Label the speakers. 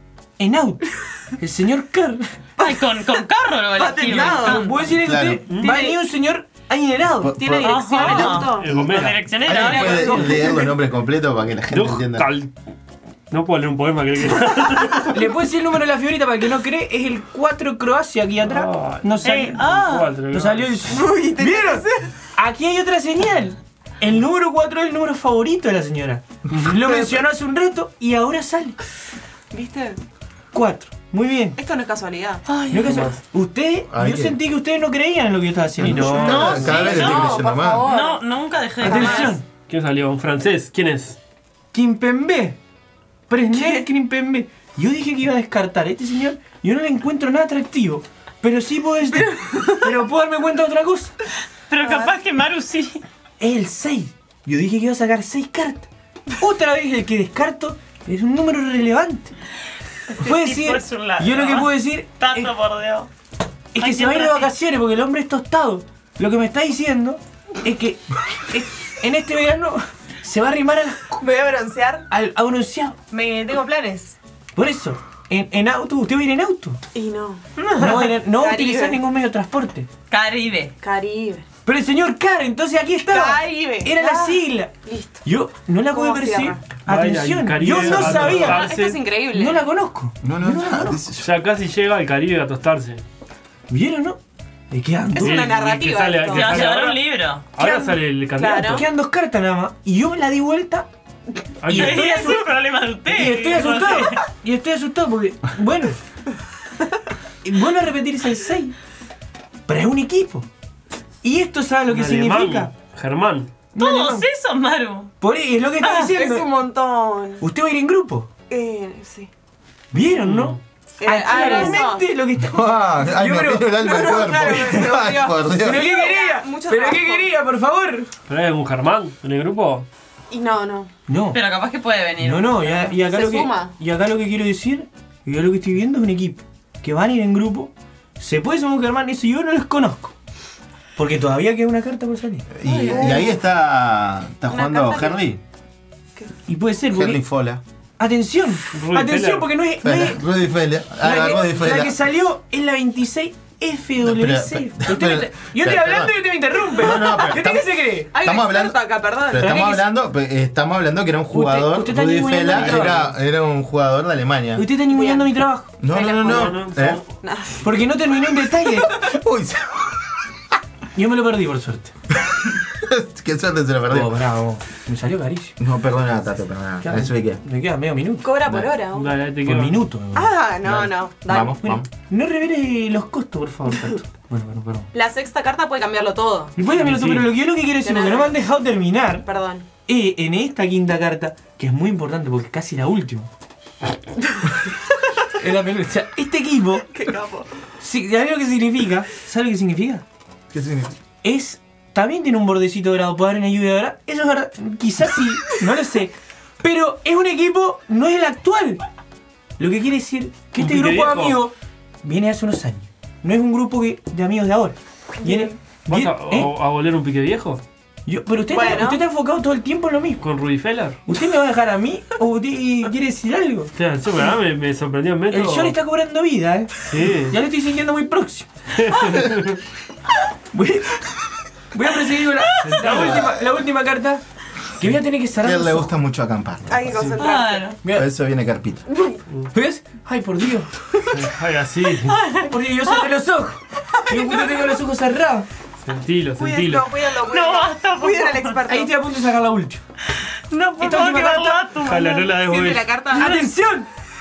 Speaker 1: en auto. El señor Carr.
Speaker 2: Ay, con, con carro lo va a elegir. me
Speaker 3: Patenado.
Speaker 2: encanta.
Speaker 1: Voy a decirle
Speaker 4: Claro.
Speaker 1: que usted va a venir un señor adinerado.
Speaker 4: Por-
Speaker 3: ¿Tiene
Speaker 4: por-
Speaker 3: dirección el
Speaker 2: Ajá.
Speaker 3: auto?
Speaker 5: El gomera.
Speaker 2: La direccionera.
Speaker 4: ¿Alguien
Speaker 2: ahora.
Speaker 4: puede leer los nombres completos para que la gente
Speaker 5: Duh,
Speaker 4: entienda?
Speaker 5: tal. No puedo leer un poema, creo que.
Speaker 1: Le puedo decir el número de la fiorita para el que no cree. Es el 4 Croacia aquí atrás.
Speaker 5: Ah,
Speaker 1: No salió.
Speaker 2: eh, ah.
Speaker 5: Cuatro,
Speaker 1: No salió el. ¡Vieron! Aquí hay otra señal. El número 4 es el número favorito de la señora. Lo mencionó hace un reto y ahora sale.
Speaker 3: ¿Viste?
Speaker 1: 4. Muy bien.
Speaker 3: Esto no es casualidad.
Speaker 1: No, que sea- Usted,
Speaker 4: Ay,
Speaker 1: yo
Speaker 4: qué-
Speaker 1: sentí que ustedes no creían en lo que yo estaba haciendo.
Speaker 4: Cada-
Speaker 2: no,
Speaker 4: cada vez le
Speaker 2: sí, no,
Speaker 4: estoy creyendo
Speaker 3: por favor.
Speaker 4: más.
Speaker 2: No, nunca dejé de
Speaker 1: Atención.
Speaker 5: ¿Quién salió? ¿Un francés? ¿Quién es?
Speaker 1: Kimpembe. Presner Kimpembe. Yo dije que iba a descartar a este señor. Yo no le encuentro nada atractivo. Pero sí puedo decir. pero puedo darme cuenta de otra cosa.
Speaker 2: Pero capaz que Maru sí.
Speaker 1: Es el 6. Yo dije que iba a sacar 6 cartas. Otra vez el que descarto es un número relevante. Puede
Speaker 2: Este tipo
Speaker 1: decir.
Speaker 2: es un ladrón.
Speaker 1: Yo lo que puedo decir es,
Speaker 2: Tanto por Dios.
Speaker 1: es que
Speaker 2: Ay,
Speaker 1: se va a ir de
Speaker 2: siempre así.
Speaker 1: vacaciones porque el hombre es tostado. Lo que me está diciendo es que es- en este verano se va a arrimar al,
Speaker 3: Me voy a broncear.
Speaker 1: al a bronceado.
Speaker 3: Me tengo planes.
Speaker 1: Por eso, en, en auto, usted va a ir en auto.
Speaker 3: Y no.
Speaker 1: No va a, ir en- no va a
Speaker 3: Caribe.
Speaker 1: utilizar ningún medio de transporte.
Speaker 2: Caribe.
Speaker 3: Caribe.
Speaker 1: Pero el señor Car, entonces aquí estaba.
Speaker 3: Caribe.
Speaker 1: Era la
Speaker 3: Ah.
Speaker 1: sigla.
Speaker 3: Listo.
Speaker 1: Yo no la pude
Speaker 3: ¿Cómo
Speaker 1: percibir.
Speaker 3: cierra?
Speaker 1: Atención,
Speaker 5: Vaya,
Speaker 1: yo no
Speaker 5: Caribe,
Speaker 1: sabía.
Speaker 3: Ah, esto es increíble.
Speaker 1: No la conozco.
Speaker 4: No, no, no. dice-
Speaker 5: Ya casi llega al Caribe a tostarse.
Speaker 1: ¿Vieron, no? Eh, quedan
Speaker 3: Es
Speaker 1: dos.
Speaker 3: una
Speaker 5: Sí,
Speaker 3: narrativa
Speaker 5: que sale-
Speaker 3: esto.
Speaker 5: que
Speaker 2: Se va a
Speaker 5: sale
Speaker 2: llevar
Speaker 5: ahora,
Speaker 2: un libro.
Speaker 5: ahora
Speaker 1: Claro.
Speaker 5: sale el candidato.
Speaker 3: Claro.
Speaker 1: Quedan dos cartas nada más. Y yo me la di vuelta
Speaker 5: Ahí
Speaker 1: Y
Speaker 5: está.
Speaker 1: estoy
Speaker 2: Ese es
Speaker 1: asustado.
Speaker 2: un problema de usted.
Speaker 1: y estoy asustado. Y estoy asustado porque, bueno. y vuelve a repetirse el 6. Pero es un equipo. Y esto sabe lo que
Speaker 5: Un alemán,
Speaker 1: significa.
Speaker 5: Germán.
Speaker 1: un alemán.
Speaker 2: Todos esos, Maru.
Speaker 1: Por ahí, es lo que estás
Speaker 3: Ah, Es
Speaker 1: diciendo.
Speaker 3: un montón.
Speaker 1: Usted va a ir en grupo.
Speaker 3: Eh, sí.
Speaker 1: ¿Vieron, no?
Speaker 3: Eh,
Speaker 1: Ah,
Speaker 3: ah, era eso.
Speaker 1: claramente lo que está.
Speaker 4: Ah, ay,
Speaker 1: Yo
Speaker 4: me
Speaker 1: creo-
Speaker 4: apino el alma
Speaker 3: no,
Speaker 4: al
Speaker 3: no,
Speaker 4: cuerpo.
Speaker 3: claro, me- me
Speaker 4: Ay,
Speaker 3: dolió.
Speaker 4: por Dios.
Speaker 1: ¿Pero qué quería?
Speaker 3: Mucho
Speaker 1: ¿Pero qué
Speaker 3: trabajo.
Speaker 1: quería, por favor?
Speaker 5: ¿Pero hay algún Germán en el grupo?
Speaker 3: Y no, no.
Speaker 1: No.
Speaker 2: Pero capaz que puede venir.
Speaker 1: No, no, y, a- y acá
Speaker 3: Se
Speaker 1: lo que,
Speaker 3: suma.
Speaker 1: y acá lo que quiero decir, y yo lo que estoy viendo es un equipo que van a ir en grupo, se puede sumar un Germán, eso yo no los conozco. Porque todavía queda una carta por salir.
Speaker 4: Y, y ahí está, está
Speaker 3: Una
Speaker 4: jugando
Speaker 3: carta que-
Speaker 4: Henry.
Speaker 1: Y puede ser, porque.
Speaker 4: Henry Fola.
Speaker 1: Atención,
Speaker 5: Rudy
Speaker 1: atención,
Speaker 5: Feller.
Speaker 1: porque no es. no
Speaker 4: Fela,
Speaker 1: es-
Speaker 4: Rudy Fela. Ah,
Speaker 1: la,
Speaker 4: no, Rudy
Speaker 1: que, la
Speaker 4: Fela.
Speaker 1: que salió es la 26 FWC.
Speaker 4: No, pero-
Speaker 1: Usted me
Speaker 4: pero-
Speaker 1: está- yo estoy
Speaker 4: pero-
Speaker 1: hablando y usted me interrumpe.
Speaker 4: No, no, pero
Speaker 1: ¿Usted
Speaker 4: estamos-
Speaker 1: qué se cree?
Speaker 3: Hay
Speaker 4: Estamos
Speaker 3: un experto
Speaker 4: hablando-
Speaker 3: acá, perdón.
Speaker 4: Pero estamos
Speaker 1: Pero que-
Speaker 4: hablando, pe- estamos hablando que era un jugador,
Speaker 1: usted está
Speaker 4: Rudy
Speaker 1: ninguneando
Speaker 4: Fela
Speaker 1: mi trabajo.
Speaker 4: era, era un jugador de Alemania.
Speaker 1: Usted está ninguneando mi trabajo.
Speaker 4: No, no, no,
Speaker 5: No,
Speaker 4: no.
Speaker 5: no,
Speaker 4: ¿Eh?
Speaker 1: Porque no terminé un detalle.
Speaker 4: Uy, se-
Speaker 1: Yo me lo perdí, por suerte.
Speaker 4: qué suerte se lo
Speaker 1: Oh,
Speaker 4: perdió.
Speaker 1: bravo. Me salió carísimo.
Speaker 4: No, perdona, Tato, perdona.
Speaker 1: Claro.
Speaker 4: Eso hay que.
Speaker 1: Me queda medio minuto.
Speaker 3: Cobra por hora.
Speaker 5: no.
Speaker 3: vos.
Speaker 5: Dale, te
Speaker 1: Por
Speaker 5: quiero.
Speaker 1: minuto.
Speaker 3: Ah, no, no. Dale.
Speaker 4: Vamos,
Speaker 1: Bueno,
Speaker 4: vamos.
Speaker 1: no reveles los costos, por favor, Tato. Bueno, bueno, perdón.
Speaker 3: La sexta carta puede cambiarlo todo.
Speaker 1: Y puedes cambiarlo
Speaker 5: Sí.
Speaker 1: tú, pero lo que yo lo que quiero decir, porque no me han dejado terminar,
Speaker 3: Perdón.
Speaker 1: es en esta quinta carta, que es muy importante porque es casi la última. es la penúltima. O sea, este equipo,
Speaker 3: Qué capo.
Speaker 1: si- ¿sabes lo que significa? ¿Sabes lo que significa?
Speaker 4: ¿Qué significa?
Speaker 1: Es. También tiene un bordecito dorado, puede dar en ayuda ahora. Eso es verdad. Quizás sí, no lo sé. Pero es un equipo, no es el actual. Lo que quiere decir que
Speaker 5: Un
Speaker 1: este grupo de
Speaker 5: piquedejo.
Speaker 1: amigos viene hace unos años. No es un grupo que- de amigos de ahora. Viene.
Speaker 5: ¿Vas
Speaker 1: viene-
Speaker 5: a, oh.
Speaker 1: ¿eh?
Speaker 5: a- a volver un pique viejo?
Speaker 1: Yo- pero usted,
Speaker 3: Bueno.
Speaker 1: está, usted está enfocado todo el tiempo en lo mismo.
Speaker 5: ¿Con Rudy Feller?
Speaker 1: ¿Usted me va a dejar a mí o usted quiere decir algo?
Speaker 5: Hostia, en serio, ¿verdad? ah, me, me sorprendió en metro.
Speaker 1: El short está cobrando vida, ¿eh?
Speaker 5: Sí.
Speaker 1: Ya lo estoy sintiendo muy próximo. voy, voy a proseguir con la, la última, la última carta que voy a tener que
Speaker 4: A
Speaker 1: cerrar.
Speaker 4: él le
Speaker 1: los
Speaker 4: gusta mucho acampar.
Speaker 3: Hay que concentrarse.
Speaker 2: Claro.
Speaker 1: ojos.
Speaker 4: Por eso viene Carpita.
Speaker 1: ¿Ves? Ay, por Dios.
Speaker 5: Ay, así.
Speaker 1: Ay, por Dios, yo cerré los ojos. Yo justo tengo los ojos cerrados.
Speaker 5: Sentilo,
Speaker 3: Cuídenlo,
Speaker 5: sentilo.
Speaker 3: cuídenlo, cuídenlo.
Speaker 2: No, basta, por
Speaker 3: Cuiden al
Speaker 2: favor.
Speaker 3: experto.
Speaker 1: Ahí estoy a punto de sacar la última.
Speaker 2: No, por
Speaker 1: Esta
Speaker 2: favor,
Speaker 1: última
Speaker 2: que va
Speaker 1: carta-
Speaker 2: a tu
Speaker 5: Ojalá no la
Speaker 3: Siente
Speaker 5: devuelves.
Speaker 3: la carta.
Speaker 1: Ah, ¡Atención!